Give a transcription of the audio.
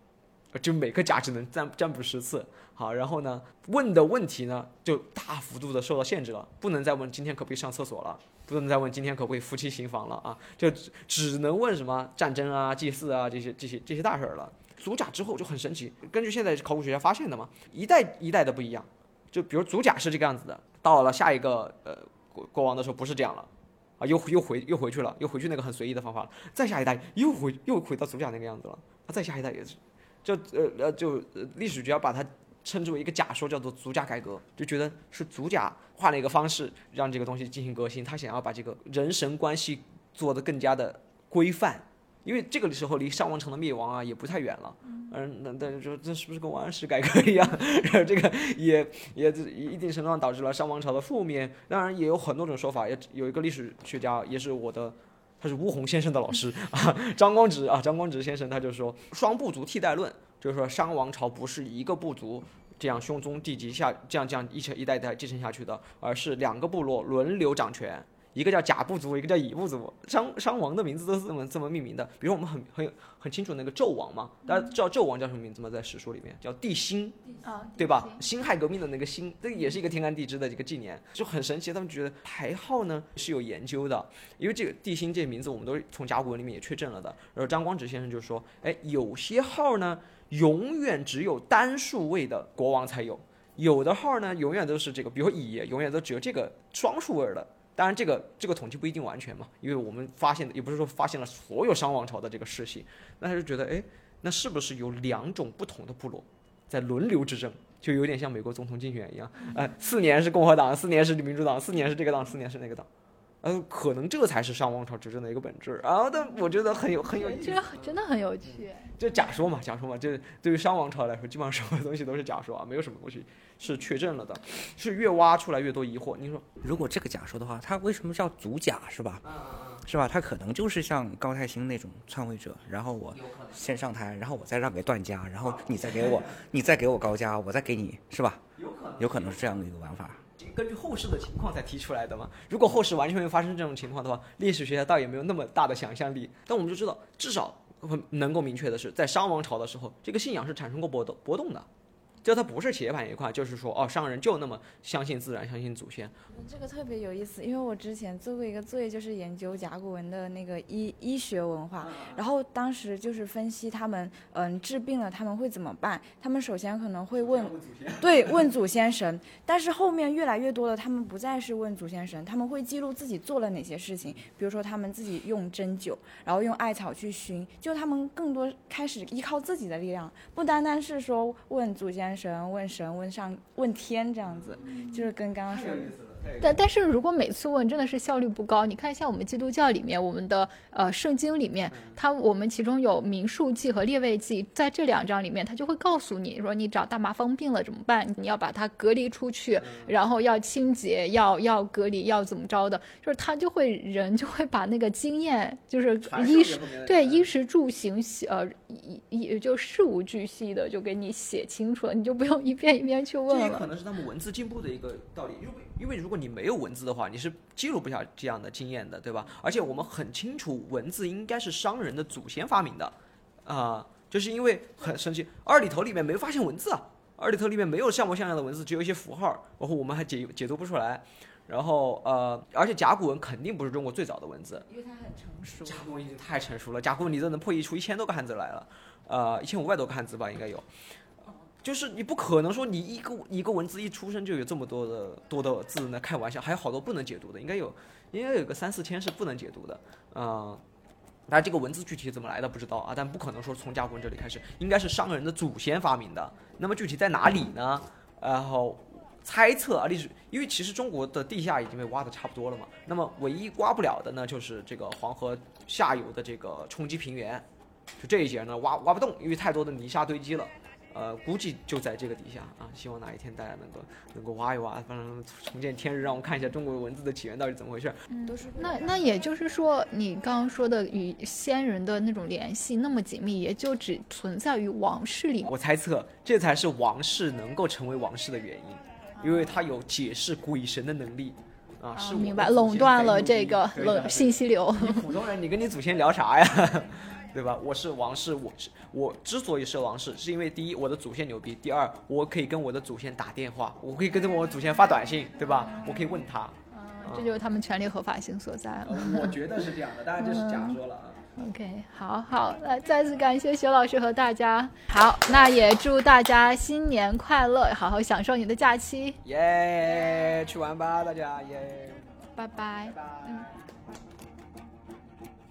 就每个甲只能占占卜十次。好，然后呢，问的问题呢就大幅度的受到限制了，不能再问今天可不可以上厕所了，不能再问今天可不可以夫妻行房了啊，就只能问什么战争啊、祭祀啊这些这些这些大事儿了。祖甲之后就很神奇，根据现在考古学家发现的嘛，一代一代的不一样。就比如祖甲是这个样子的，到了下一个呃国国王的时候不是这样了，啊又又回又回去了，又回去那个很随意的方法了。再下一代又回又回到祖甲那个样子了，啊再下一代也是，就呃呃就呃历史学家把它称之为一个假说，叫做足甲改革，就觉得是足甲换了一个方式让这个东西进行革新，他想要把这个人神关系做得更加的规范。因为这个时候离商王朝的灭亡啊也不太远了，嗯，那但是说这是不是跟王安石改革一样？然后这个也也一定程度上导致了商王朝的覆灭。当然也有很多种说法，也有一个历史学家也是我的，他是巫洪先生的老师啊，张光直啊，张光直先生他就说双部族替代论，就是说商王朝不是一个部族这样兄宗弟及下这样这样一成一代一代继承下去的，而是两个部落轮流掌权。一个叫甲部族，一个叫乙部族。商商王的名字都是这么这么命名的。比如我们很很很清楚那个纣王嘛，大家知道纣王叫什么名字吗？在史书里面叫帝辛，啊，对吧？辛亥革命的那个辛，这也是一个天干地支的一个纪年，就很神奇。他们觉得排号呢是有研究的，因为这个帝辛这个名字我们都从甲骨文里面也确证了的。然后张光直先生就说，哎，有些号呢永远只有单数位的国王才有，有的号呢永远都是这个，比如乙，永远都只有这个双数位的。当然，这个这个统计不一定完全嘛，因为我们发现的也不是说发现了所有商王朝的这个世系，那他就觉得，哎，那是不是有两种不同的部落在轮流执政，就有点像美国总统竞选一样，哎，四年是共和党，四年是民主党，四年是这个党，四年是那个党，呃，可能这才是商王朝执政的一个本质。然后，但我觉得很有很有意思，这个真的很有趣。这假说嘛，假说嘛，这对于商王朝来说，基本上什么东西都是假说啊，没有什么东西是确证了的，是越挖出来越多疑惑。你说，如果这个假说的话，他为什么叫祖甲是吧？是吧？他可能就是像高太兴那种篡位者，然后我先上台，然后我再让给段家，然后你再给 我，你再给我高家，我再给你，是吧？有可能，有可能是这样的一个玩法。根据后世的情况才提出来的嘛。如果后世完全没有发生这种情况的话，历史学家倒也没有那么大的想象力。但我们就知道，至少能够明确的是，在商王朝的时候，这个信仰是产生过波动波动的。就它不是铁板一块，就是说哦，商人就那么相信自然，相信祖先。这个特别有意思，因为我之前做过一个作业，就是研究甲骨文的那个医医学文化，然后当时就是分析他们，嗯，治病了他们会怎么办？他们首先可能会问，对，问祖先神。但是后面越来越多的，他们不再是问祖先神，他们会记录自己做了哪些事情，比如说他们自己用针灸，然后用艾草去熏，就他们更多开始依靠自己的力量，不单单是说问祖先。神问神问上问天这样子，就是跟刚刚说。但但是如果每次问真的是效率不高，你看像我们基督教里面，我们的呃圣经里面，它我们其中有民数记和列位记，在这两章里面，它就会告诉你说你找大麻风病了怎么办？你要把它隔离出去，然后要清洁，要要隔离，要怎么着的？就是他就会人就会把那个经验，就是衣食对衣食住行呃一一就事无巨细的就给你写清楚了，你就不用一遍一遍去问了。这也可能是他们文字进步的一个道理，因为因为如果你没有文字的话，你是记录不下这样的经验的，对吧？而且我们很清楚，文字应该是商人的祖先发明的，啊，就是因为很神奇，二里头里面没发现文字啊，二里头里面没有像模像样的文字，只有一些符号，然后我们还解解读不出来。然后呃，而且甲骨文肯定不是中国最早的文字，因为它很成熟。甲骨文已经太成熟了，甲骨文你都能破译出一千多个汉字来了，呃，一千五百多个汉字吧，应该有。就是你不可能说你一个一个文字一出生就有这么多的多的字呢，开玩笑，还有好多不能解读的，应该有，应该有个三四千是不能解读的，嗯，当然这个文字具体怎么来的不知道啊，但不可能说从甲骨文这里开始，应该是商人的祖先发明的，那么具体在哪里呢？然后猜测啊，历史，因为其实中国的地下已经被挖的差不多了嘛，那么唯一挖不了的呢，就是这个黄河下游的这个冲积平原，就这一节呢挖挖不动，因为太多的泥沙堆积了。呃，估计就在这个底下啊，希望哪一天大家能够能够挖一挖，反正重见天日，让我看一下中国文字的起源到底怎么回事。嗯，都是。那那也就是说，你刚刚说的与先人的那种联系那么紧密，也就只存在于王室里。我猜测，这才是王室能够成为王室的原因，因为他有解释鬼神的能力啊。是明白，垄断了这个冷信息流。普通人，你跟你祖先聊啥呀？对吧？我是王室，我是我之所以是王室，是因为第一，我的祖先牛逼；第二，我可以跟我的祖先打电话，我可以跟着我祖先发短信，对吧？我可以问他，这就是他们权利合法性所在了。我觉得是这样的，当然这是假说了啊。OK，好好，那再次感谢薛老师和大家。好，那也祝大家新年快乐，好好享受你的假期。耶，去玩吧，大家耶，拜拜。拜拜。